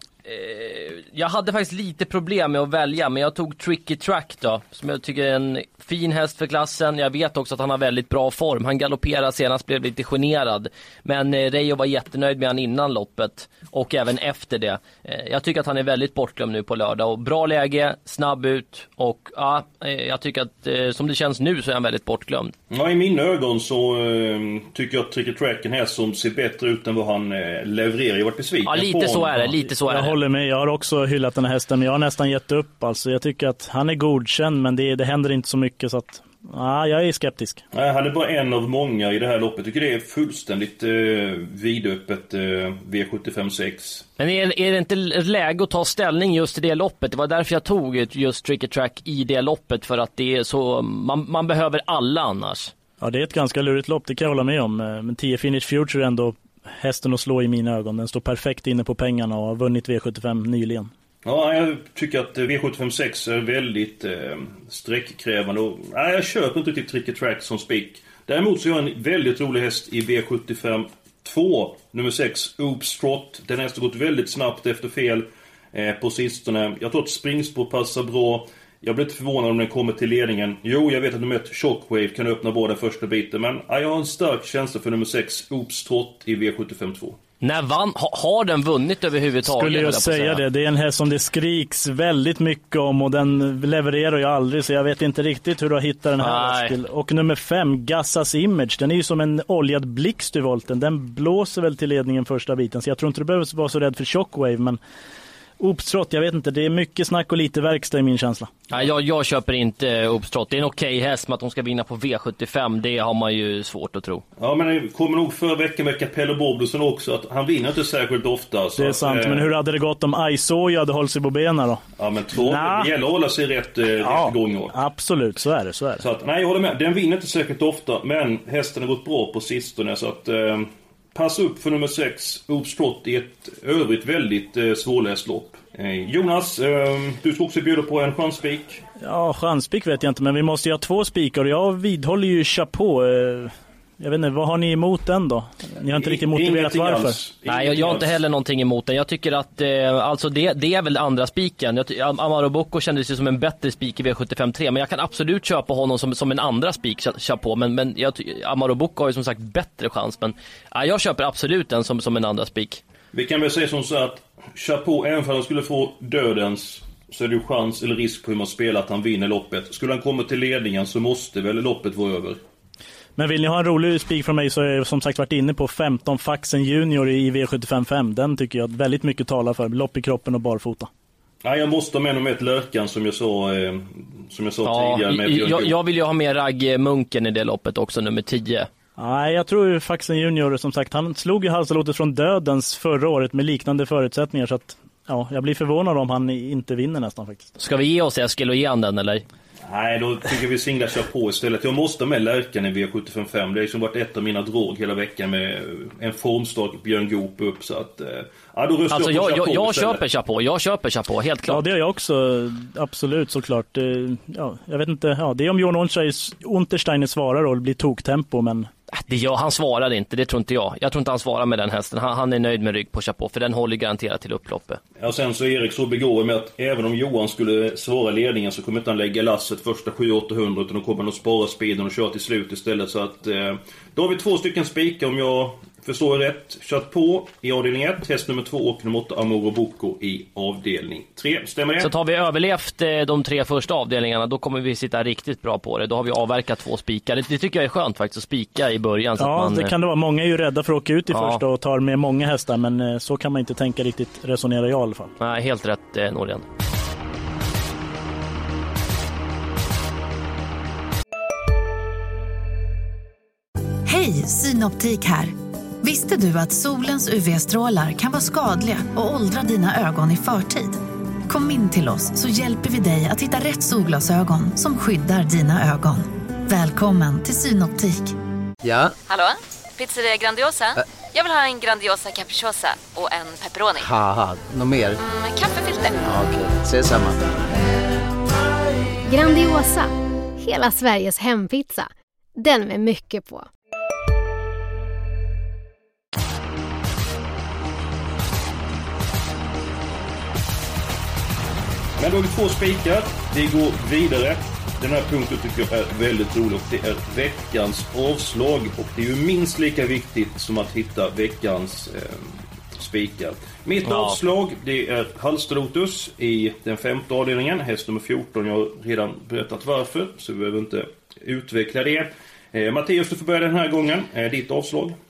Eh, jag hade faktiskt lite problem med att välja, men jag tog Tricky Track då, som jag tycker är en fin häst för klassen. Jag vet också att han har väldigt bra form. Han galopperade senast, blev lite generad. Men eh, Reijo var jättenöjd med han innan loppet och även efter det. Eh, jag tycker att han är väldigt bortglömd nu på lördag och bra läge, snabb ut och ja, jag tycker att som det känns nu så är han väldigt bortglömd. Ja, i mina ögon så äh, tycker jag att Tricky Track är en häst som ser bättre ut än vad han äh, levererar. Jag har varit besviken Ja, lite så är det. Lite så är det håller med. Jag har också hyllat den här hästen, men jag har nästan gett upp. Alltså, jag tycker att han är godkänd, men det, det händer inte så mycket. Så att, ja, jag är skeptisk. Nej, han är bara en av många i det här loppet. Jag tycker det är fullständigt eh, vidöppet eh, V75 6. Men är, är det inte läge att ta ställning just i det loppet? Det var därför jag tog just Tricky Track i det loppet, för att det är så, man, man behöver alla annars. Ja, det är ett ganska lurigt lopp, det kan jag hålla med om. Men 10 Finish Future är ändå hästen att slå i mina ögon. Den står perfekt inne på pengarna och har vunnit V75 nyligen. Ja, jag tycker att V75 6 är väldigt eh, sträckkrävande. Och, nej, jag köper inte riktigt Tricky Track som spik. Däremot så är jag en väldigt rolig häst i V75 2, nummer 6, Oops Trot. Den hästen har gått väldigt snabbt efter fel eh, på sistone. Jag tror att springspår passar bra. Jag blir inte förvånad om den kommer till ledningen. Jo, jag vet att nummer 1, Shockwave, kan öppna båda första biten. Men ja, jag har en stark känsla för nummer 6, Oopstrot i V75 2. När vann, ha, har den vunnit överhuvudtaget? Skulle jag säga det. Det är en häst som det skriks väldigt mycket om och den levererar ju aldrig så jag vet inte riktigt hur du har hittat den här. Eskil. Och nummer fem, Gassas Image, den är ju som en oljad blixt i volten. Den blåser väl till ledningen första biten så jag tror inte du behöver vara så rädd för Shockwave men Oops Trot, jag vet inte, det är mycket snack och lite verkstad i min känsla. Nej, jag, jag köper inte Uppstrott. Det är en okej häst, men att de ska vinna på V75, det har man ju svårt att tro. Ja, men det kommer nog förra veckan med Capello Boblusson också att han vinner inte särskilt ofta. Så Det är att, sant, eh, men hur hade det gått om Aisoja hade hållit sig på benen då? Ja, men två. Nja. Det gäller att hålla sig rätt, eh, rätt gångår. absolut, så är det. Så är det. Så att, nej, jag håller med. Den vinner inte särskilt ofta, men hästen har gått bra på sistone. Så att, eh, passa upp för nummer 6, Oops Trot, i ett övrigt väldigt eh, svårläst lopp. Eh, Jonas, eh, du ska också bjuda på en chansspik? Ja, chansspik vet jag inte, men vi måste ju ha två spikar och jag vidhåller ju Chapeau. Eh, jag vet inte, vad har ni emot den då? Ni har inte riktigt motiverat Ingenting varför. alls. Nej, jag, jag har inte heller någonting emot den. Jag tycker att, eh, alltså det, det är väl andra spiken. Amaro Bocco kändes ju som en bättre spik i V75 3, men jag kan absolut köpa honom som, som en andra spik, kö- kör på. Men, men jag, Amaro Bocco har ju som sagt bättre chans, men ja, jag köper absolut den som, som en andra spik. Vi kan väl säga som så att Chapeau, även för att han skulle få dödens så är det ju chans eller risk på hur man spelar att han vinner loppet. Skulle han komma till ledningen så måste väl loppet vara över. Men vill ni ha en rolig spik från mig så har jag som sagt varit inne på 15 Faxen Junior i V755. Den tycker jag att väldigt mycket talar för. Lopp i kroppen och barfota. Nej, jag måste ha med nummer ett Lörkan som jag sa, eh, som jag sa Ja, tidigare med Björn jag, jag vill ju ha med Ragge Munken i det loppet också, nummer 10. Nej, jag tror ju Faxen Junior, som sagt, han slog ju Halsalotet från dödens förra året med liknande förutsättningar. Så att, ja, jag blir förvånad om han inte vinner nästan faktiskt. Ska vi ge oss Eskil och ge han den eller? Nej, då tycker vi singlar Chapeau istället. Jag måste med Lärkan i V755. Det har liksom varit ett av mina drag hela veckan med en formstark Björn Goop upp. Så att, eh, ja, då röstar Alltså jag på jag, jag, jag köper Chapeau, jag köper Chapeau, helt Ja, klart. det gör jag också. Absolut, såklart. Eh, Ja, jag vet inte. Ja, det är om Johan Untersteiner svarar och det blir toktempo, men Det gör, han svarar inte, det tror inte jag. Jag tror inte han svarar med den hästen. Han, han är nöjd med rygg på Chapeau, för den håller garanterat till upploppet. Ja, sen så är Erik så begåvad med att även om Johan skulle svara ledningen så kommer inte han lägga lasset första 7-800 utan då kommer han att spara speeden och köra till slut istället. Så att eh, då har vi två stycken spikar om jag förstår rätt. Kört på i avdelning 1, häst nummer 2 och nummer 8 Amoro Bocco i avdelning 3. Stämmer det? Så tar vi överlevt eh, de tre första avdelningarna, då kommer vi sitta riktigt bra på det. Då har vi avverkat två spikar. Det, tycker jag är skönt faktiskt, att spika i början. Så ja, att man, det eh, kan det vara. Många är ju rädda för att åka ut i Ja. första och tar med många hästar, men eh, så kan man inte tänka riktigt, resonerar jag i alla fall. Nej, helt rätt eh, Norén. Hej, Synoptik här. Visste du att solens UV-strålar kan vara skadliga och åldra dina ögon i förtid? Kom in till oss så hjälper vi dig att hitta rätt solglasögon som skyddar dina ögon. Välkommen till Synoptik. Ja, Hallå? Pizzeria Grandiosa? Jag vill ha en Grandiosa capriciosa och en pepperoni. något mer? Med kaffefilter. Ja, Okej, ses samma. Grandiosa, hela Sveriges hempizza. Den med mycket på. Men då har vi två spikar. Vi går vidare. Den här punkten tycker jag är väldigt rolig och det är veckans avslag. Och det är ju minst lika viktigt som att hitta veckans eh, spikar. Mitt Ja. avslag det är Halsterlotus i den femte avdelningen. Häst nummer 14. Jag har redan berättat varför så vi behöver inte utveckla det. Eh, Mattias, du får börja den här gången. Eh, ditt avslag.